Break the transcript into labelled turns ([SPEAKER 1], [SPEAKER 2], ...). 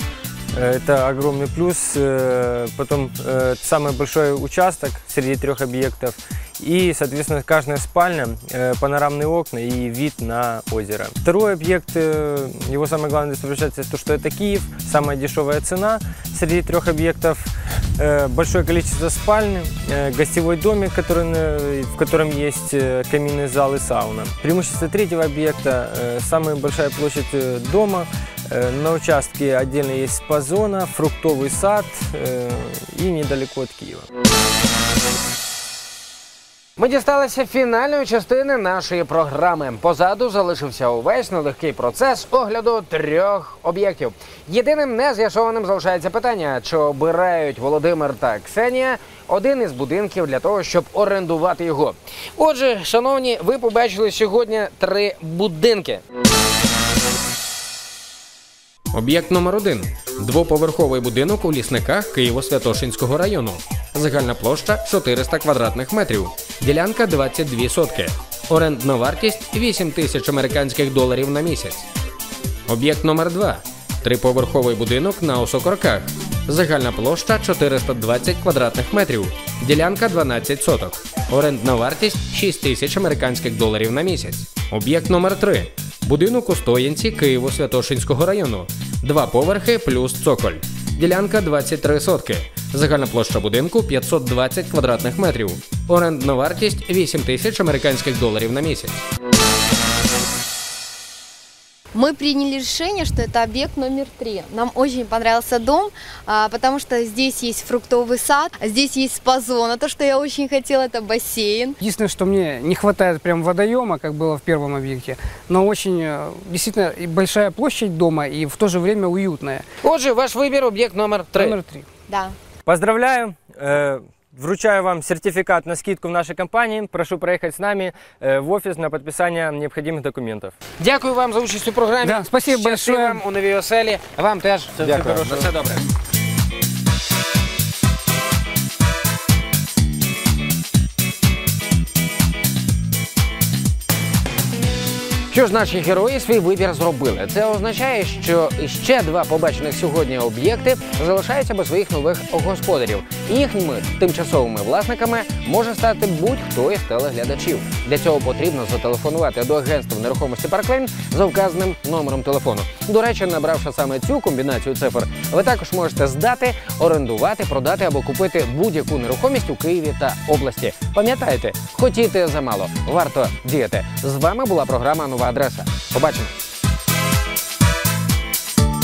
[SPEAKER 1] Э, Это огромный плюс. Э, Потом э, самый большой участок среди трех объектов. И, соответственно, каждая спальня, панорамные окна и вид на озеро. Второй объект, его самое главное достопримечательность, то, что это Киев, самая дешевая цена среди трех объектов. Большое количество спален, э, гостевой домик, который, в котором есть каминный зал и сауна. Преимущество третьего объекта самая большая площадь дома. Э, на участке отдельно есть спа-зона, фруктовый сад э, и недалеко от Киева.
[SPEAKER 2] Ми дісталися фінальної частини нашої програми. Позаду залишився увесь нелегкий процес огляду трьох об'єктів. Єдиним нез'ясованим залишається питання, чи обирають Володимир та Ксенія один із будинків для того, щоб орендувати його. Отже, шановні, ви побачили сьогодні три будинки. Об'єкт номер один двоповерховий будинок у лісниках Києво-Святошинського району. Загальна площа 400 квадратних метрів. Ділянка 22 сотки. Орендна вартість 8 тисяч американських доларів на місяць. Об'єкт номер 2 триповерховий будинок на Осокорках. Загальна площа 420 квадратних метрів. Ділянка 12 соток. Орендна вартість 6 тисяч американських доларів на місяць. Об'єкт номер 3 Будинок у Стоянці Києво-Святошинського району. Два поверхи плюс цоколь. Ділянка 23 сотки. Загальна площа будинку 520 квадратних метрів. Орендна вартість 8 тисяч американських доларів на місяць.
[SPEAKER 3] Мы приняли решение, что это объект номер три. Нам очень понравился дом, а, потому что здесь есть фруктовый сад, здесь есть спа-зона. То, что я очень хотела, это бассейн.
[SPEAKER 4] Единственное, что мне не хватает прям водоема, как было в первом объекте, но очень э, действительно большая площадь дома и в то же время уютная.
[SPEAKER 2] Отже, ваш вибір об'єкт номер 3.
[SPEAKER 4] Номер три.
[SPEAKER 3] Да.
[SPEAKER 1] Поздравляю! Вручаю вам сертификат на скидку в нашей компании. Прошу проехать с нами э, в офис на подписание необходимых документов.
[SPEAKER 2] Дякую вам за участь у програмі.
[SPEAKER 4] Да, спасибо большое.
[SPEAKER 2] вам у новій оселі. Вам теж все,
[SPEAKER 1] Дякую.
[SPEAKER 2] все, все добре. Що ж наші герої свій вибір зробили? Це означає, що ще два побачених сьогодні об'єкти залишаються без своїх нових господарів. Їхніми тимчасовими власниками може стати будь-хто із телеглядачів. Для цього потрібно зателефонувати до агентства нерухомості Парклейн за вказаним номером телефону. До речі, набравши саме цю комбінацію цифр, ви також можете здати, орендувати, продати або купити будь-яку нерухомість у Києві та області. Пам'ятайте, хотіти замало, варто діяти. З вами була програма Нова адреса. Побачимо.